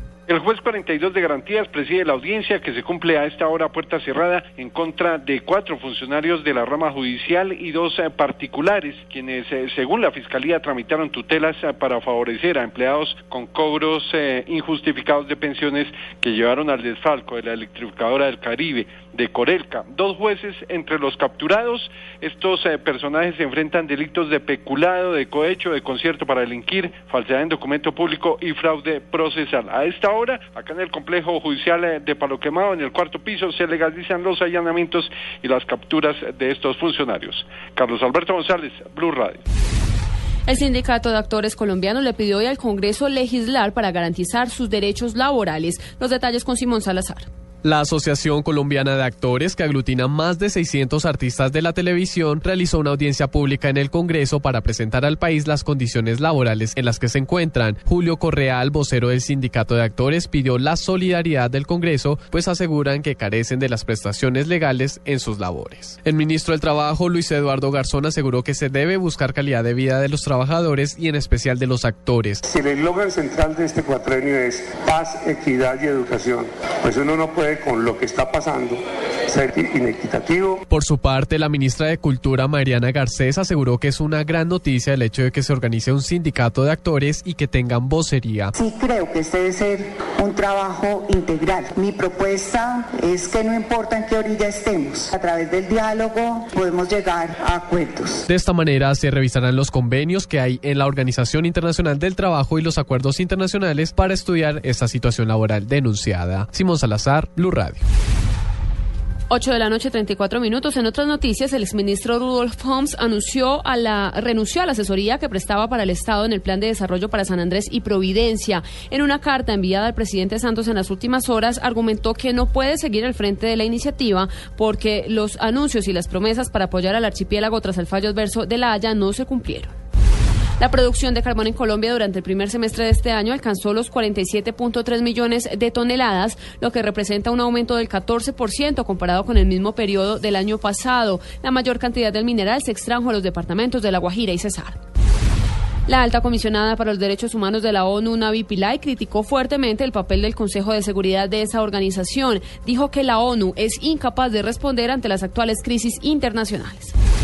El juez 42 de garantías preside la audiencia que se cumple a esta hora puerta cerrada en contra de cuatro funcionarios de la rama judicial y dos eh, particulares, quienes, eh, según la Fiscalía, tramitaron tutelas eh, para favorecer a empleados con cobros injustificados de pensiones que llevaron al desfalco de la electrificadora del Caribe, de Corelca. Dos jueces entre los capturados. Estos personajes se enfrentan delitos de peculado, de cohecho, de concierto para delinquir, falsedad en documento público y fraude procesal. A esta ahora, acá en el complejo judicial eh, de Palo Quemado, en el cuarto piso, se legalizan los allanamientos y las capturas de estos funcionarios. Carlos Alberto González, Blue Radio. El Sindicato de Actores Colombianos le pidió hoy al Congreso legislar para garantizar sus derechos laborales. Los detalles con Simón Salazar. La Asociación Colombiana de Actores, que aglutina más de 600 artistas de la televisión, realizó una audiencia pública en el Congreso para presentar al país las condiciones laborales en las que se encuentran. Julio Correal, vocero del Sindicato de Actores, pidió la solidaridad del Congreso, pues aseguran que carecen de las prestaciones legales en sus labores. El ministro del Trabajo, Luis Eduardo Garzón, aseguró que se debe buscar calidad de vida de los trabajadores y en especial de los actores. Si el eslogan central de este cuatrenio es paz, equidad y educación, pues uno no puede con lo que está pasando ser inequitativo. Por su parte, la ministra de Cultura, Mariana Garcés, aseguró que es una gran noticia el hecho de que se organice un sindicato de actores y que tengan vocería. Sí creo que este debe ser un trabajo integral. Mi propuesta es que no importa en qué orilla estemos, a través del diálogo podemos llegar a acuerdos. De esta manera se revisarán los convenios que hay en la Organización Internacional del Trabajo y los acuerdos internacionales para estudiar esta situación laboral denunciada. Simón Salazar, Blue Radio. 8 de la noche, 34 minutos. En otras noticias, el exministro Rudolf Holmes anunció a la, renunció a la asesoría que prestaba para el Estado en el Plan de Desarrollo para San Andrés y Providencia. En una carta enviada al presidente Santos en las últimas horas, argumentó que no puede seguir al frente de la iniciativa porque los anuncios y las promesas para apoyar al archipiélago tras el fallo adverso de La Haya no se cumplieron. La producción de carbón en Colombia durante el primer semestre de este año alcanzó los 47.3 millones de toneladas, lo que representa un aumento del 14% comparado con el mismo periodo del año pasado. La mayor cantidad del mineral se extrajo a los departamentos de La Guajira y Cesar. La alta comisionada para los derechos humanos de la ONU, Navi Pillay, criticó fuertemente el papel del Consejo de Seguridad de esa organización. Dijo que la ONU es incapaz de responder ante las actuales crisis internacionales.